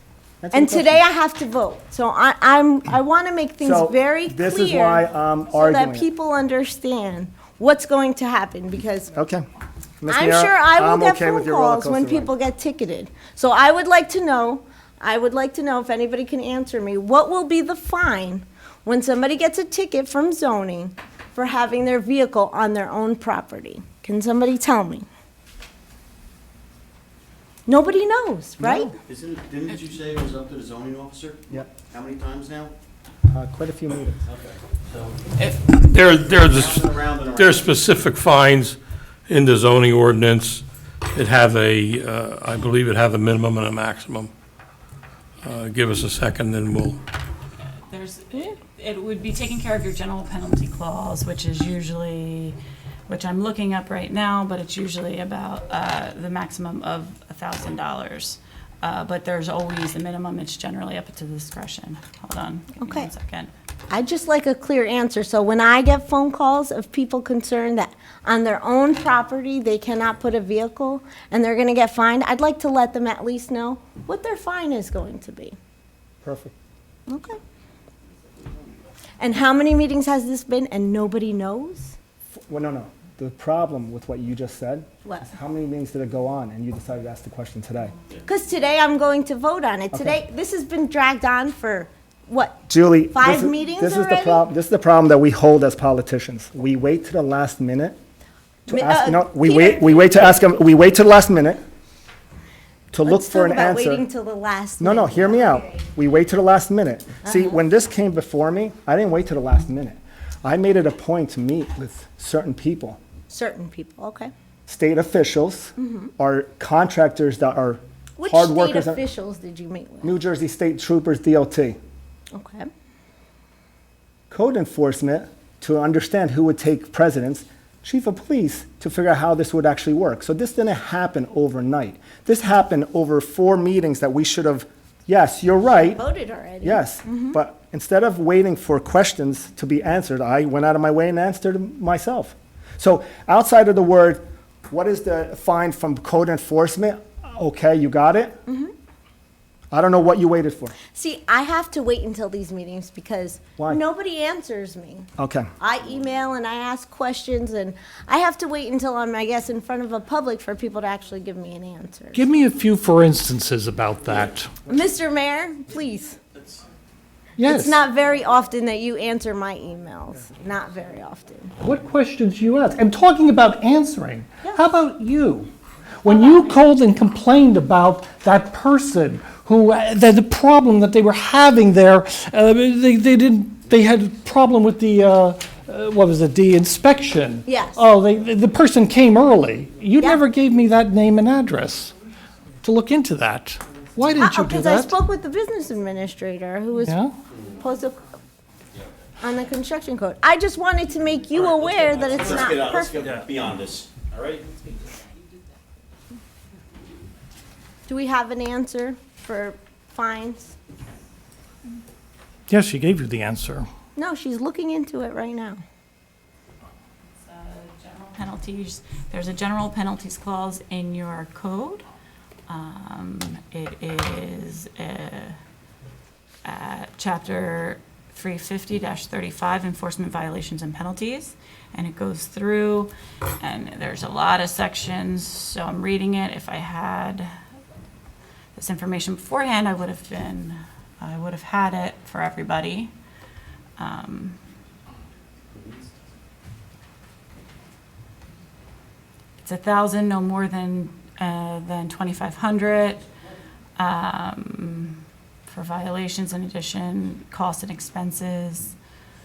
That's And the question. today I have to vote, so I, I'm, I want to make things So, very clear. this is why I'm So arguing that it. people understand what's going to happen, because Okay. Ms. I'm Miera, sure I will I'm get okay phone with your roller calls when coaster ride. people get ticketed. So I would like to know, I would like to know if anybody can answer me, what will be the fine when somebody gets a ticket from zoning for having their vehicle on their own property? Can somebody tell me? Nobody knows, right? Isn't, it- didn't you say it was up to the zoning officer? Yep. How many times now? Uh, quite a few meetings. There, there's, Round and round and there's specific fines in the zoning ordinance that have a, uh, I believe it have a minimum and a maximum. Uh, Give us a second, then we'll, There's, it would be taking care of your general penalty clause, which is usually, which I'm looking up right now, but it's usually about uh, the maximum of a thousand dollars. Uh, But there's always a minimum, it's generally up to the discretion. Hold on, give me Okay. one second. I'd just like a clear answer, so when I get phone calls of people concerned that on their own property, they cannot put a vehicle, and they're gonna get fined, I'd like to let them at least know what their fine is going to be. Perfect. Okay. And how many meetings has this been, and nobody knows? F- Well, no, no. The problem with what you just said What? is how many meetings did it go on, and you decided to ask the question today. Because today I'm going to vote on it. Today, this has been dragged on for, what, Julie, this Five is- meetings this is the already? problem. This is the problem that we hold as politicians. We wait to the last minute to Mi- ask. uh, no, we Peter- wait. We wait to ask them. We wait to the last minute to look let's for talk an about answer. waiting till the last No, no, minute. hear me out. We wait to the last minute. See, Uh-huh. when this came before me, I didn't wait to the last minute. I made it a point to meet with certain people, Certain people, okay. state officials, or contractors that are Mm-hmm. Which hard state workers. officials did you meet with? New Jersey State Troopers, DLT, Okay. code enforcement to understand who would take precedence, chief of police to figure out how this would actually work. So this didn't happen overnight. This happened over four meetings that we should have. Yes, you're right. Voted already. Yes, but instead of waiting for questions to be answered, I went out of my way and answered them myself. So outside of the word, what is the fine from code enforcement? Okay, you got it? I don't know what you waited for. See, I have to wait until these meetings because Why? nobody answers me. Okay, I email and I ask questions, and I have to wait until I'm, I guess, in front of a public for people to actually give me an answer. Give me a few for instances about that. Mr. Mayor, please. Yes. It's not very often that you answer my emails. Not very often. What questions you ask? I'm talking about answering. How about you? When you called and complained about that person who, uh, the, the problem that they were having there, uh, they, they didn't, they had a problem with the, uh, uh, what was it, the inspection? Yes. Oh, they, the the person came early. You Yeah. never gave me that name and address to look into that. Why didn't you do Because Uh, oh, I that? spoke with the business administrator who was Yeah? supposed to, on the construction code. I just wanted to make you aware that it's Let's get not out, let's perfect. get beyond this, all right? Do we have an answer for fines? Yes, she gave you the answer. No, she's looking into it right now. uh, general penalties, there's a general penalties clause in your code. Um, It is uh, uh, Chapter 350-35, Enforcement Violations and Penalties, and it goes through, and there's a lot of sections, so I'm reading it. If I had this information beforehand, I would have been, I would have had it for everybody. Um, it's a thousand, no more than, uh, than twenty-five hundred. Um, for violations in addition, costs and expenses.